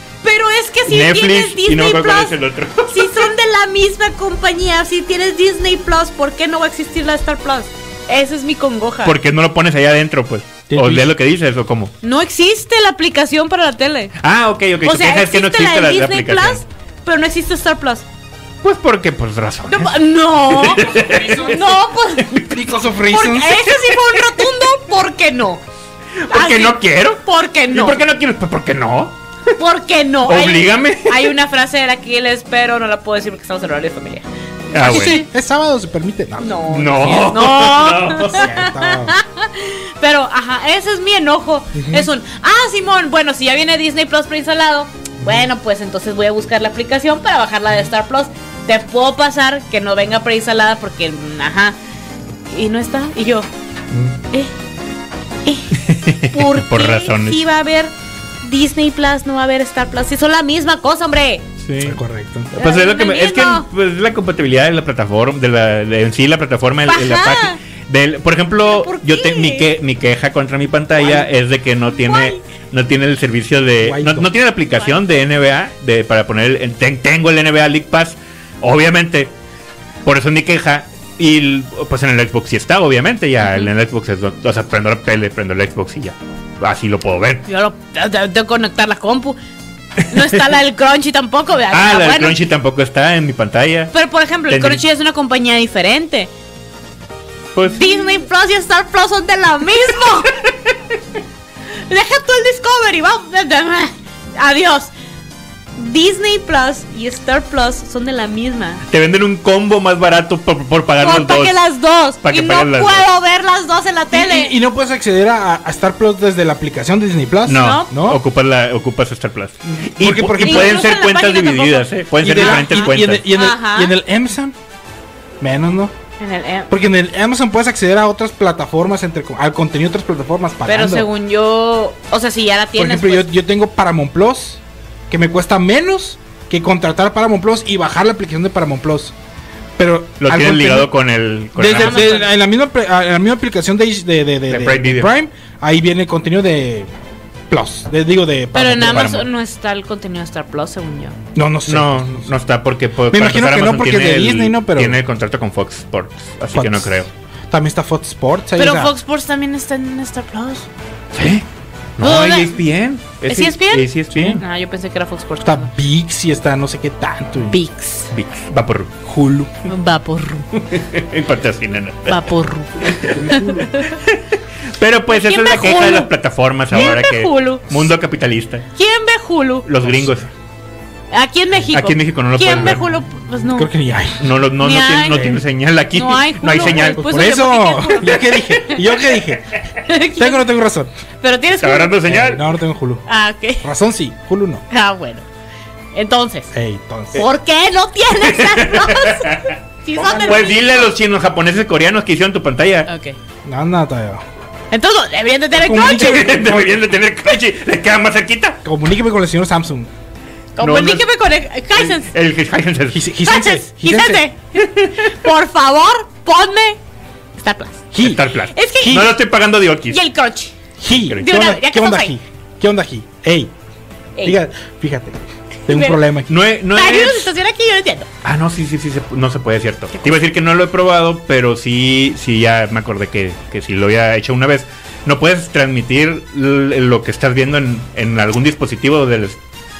Pero es que si Netflix Ah, tienes y no me Disney acuerdo cuál es el Plus, otro. si son de la misma compañía, si tienes Disney Plus, ¿por qué no va a existir la Star Plus? Esa es mi congoja. ¿Por qué no lo pones allá adentro, pues? O Netflix. de lo que dices, o cómo. No existe la aplicación para la tele. Ah, ok, ok. o su sea, queja es existe, que no la existe la, de la Disney aplicación. Plus, pero no existe Star Plus. Pues porque, pues razón. No, no, no, pues, Because of porque ese sí fue un rotundo, ¿por qué no? Porque Así, no quiero. ¿Por qué ¿Y no? por qué no quiero? Pues porque no. ¿Por qué no? Oblígame. Hay, hay una frase de Aquiles, pero no la puedo decir porque estamos en horario de familia. Ah, Sí, bueno. sí, es sábado, se permite. No, no. No. No. No. No. es cierto. Pero, ajá, ese es mi enojo. Es un, ah, Simón, bueno, si ya viene Disney Plus preinstalado, bueno, pues entonces voy a buscar la aplicación para bajarla de Star Plus. Te puedo pasar que no venga preinstalada porque, mm, ajá, y no está. Y yo, eh, eh, ¿por, Por qué razones. si va a haber Disney Plus, no va a haber Star Plus? Si son la misma cosa, hombre. Sí. Correcto. Pues es lo que No me- es que entiendo. pues, es la compatibilidad de la plataforma, de la de en sí la plataforma, el- el- la Ajá. página. Del, por ejemplo, ¿Pero por yo te- qué? mi que mi queja contra mi pantalla es de que no tiene Guay. no tiene el servicio de Guay, no, no. no tiene la aplicación de NBA de para poner el, ten- tengo el NBA League Pass, obviamente. Por eso es mi queja y el- pues en el Xbox sí está, obviamente, ya en el Xbox es do- o sea, prendo la tele, prendo el Xbox y ya. Así lo puedo ver. Yo lo tengo que conectar la compu. No está la del Crunchy tampoco, ¿verdad? Ah, Ah, la del bueno. Crunchy tampoco está en mi pantalla. Pero por ejemplo, el Tendría- Crunchy es una compañía diferente. Pues Disney Plus y Star Plus son de la misma. Deja tú el Discovery, vamos. Adiós. Disney Plus y Star Plus son de la misma. Te venden un combo más barato por, por pagar Por los pa' dos. que las dos. Pa' que y no paguen puedo las ver las dos en la Y, tele. y- y no puedes acceder a, a Star Plus desde la aplicación de Disney Plus. No, ¿No? Ocupas, la, ocupas Star Plus. Y, Porque, pu- por y ejemplo- pueden Incluso en ser la cuentas página divididas, tampoco. ¿eh? Pueden Y ser de la- diferentes y- y en cuentas. el- y en el- Ajá. y en el Amazon, menos, ¿no? En el- eh, Porque en el Amazon puedes acceder a otras plataformas, entre co- al contenido de otras plataformas pagando. Pero según yo, o sea, si ya la Por tienes. ejemplo, yo, pues, yo tengo Paramount Plus, que me cuesta menos que contratar Paramount Plus y bajar la aplicación de Paramount Plus. Pero Lo al tienen contenido- ligado con el. Con el desde- Amazon. desde- en, la misma, pre- en la misma aplicación de, de- de- de- De de Prime Video. Prime, ahí viene el contenido de Plus, de- digo de pero en Paramount Plus. Amazon no está el contenido de Star Plus, según yo. No, no sé. no, no está porque. Me imagino que no, porque es de Disney, ¿no? Pero- Tiene el contrato con Fox Sports, así que no Fox. creo. También está Fox Sports. ahí, Pero o sea, Fox Sports también está en Star Plus. ¿Sí? No, No, la- es ESPN. ¿Es E ESPN? Es E ESPN. Ah, yo pensé que era Fox Sports. Está VIX y está no sé qué tanto. y Pix. Vix, Va por. Hulu. Vaporru. patrocinan. Vaporru. Pero pues esa es ¿Quién la ve queja de Hulu? las plataformas ¿Quién ahora ve que. Hulu? Mundo capitalista. ¿Quién ve Hulu? Pues, Los gringos. Aquí en México. Aquí en México no lo ¿Quién pueden ve ver. Hulu? Pues no. Creo que ni hay. No, lo- no, no, Ni tiene, hay. no tiene señal aquí. No hay Hulu, señal. güey. Pues, Pues por oye, eso, ¿por qué Hulu? yo qué dije, yo qué dije. Tengo o no tengo razón. Pero tienes Está agarrando Pues, Eh, señal. no, no tengo Hulu. Ah, ok. Razón sí, Hulu no. Ah, bueno. Entonces, Ey, Eh. entonces. ¿por qué no tienes Star Plus? Si son del Pues dile a los chinos, japoneses, coreanos que hicieron tu pantalla. Ok. No, no, todavía. Entonces, deberían de tener Como Crunchy. Deberían de tener Crunchy. ¿Les queda más cerquita? Comuníqueme con el señor Samsung. No, no. Como dígame con el- Hisense. El Hisense. His- Hisense. Hisense. Hisense. Hisense. Por favor, ponme Star Plus. Hi. Star Plus. Es que- No lo estoy pagando de Okis. Y el Crunchy. Hi. De una ¿Qué onda, vez, ya ¿Qué que onda estamos Hi? ¿Qué onda Hi? Ey, Ey. diga, fíjate. Tengo un Pero- problema aquí. No es, no Ay, es- nos estaciona aquí, yo no entiendo. Ah, no, sí, sí, sí, se- no se puede, cierto. Te iba a decir que no lo he probado, pero sí, sí, ya me acordé que, que sí lo había hecho una vez. No puedes transmitir l- lo que estás viendo en, en algún dispositivo del-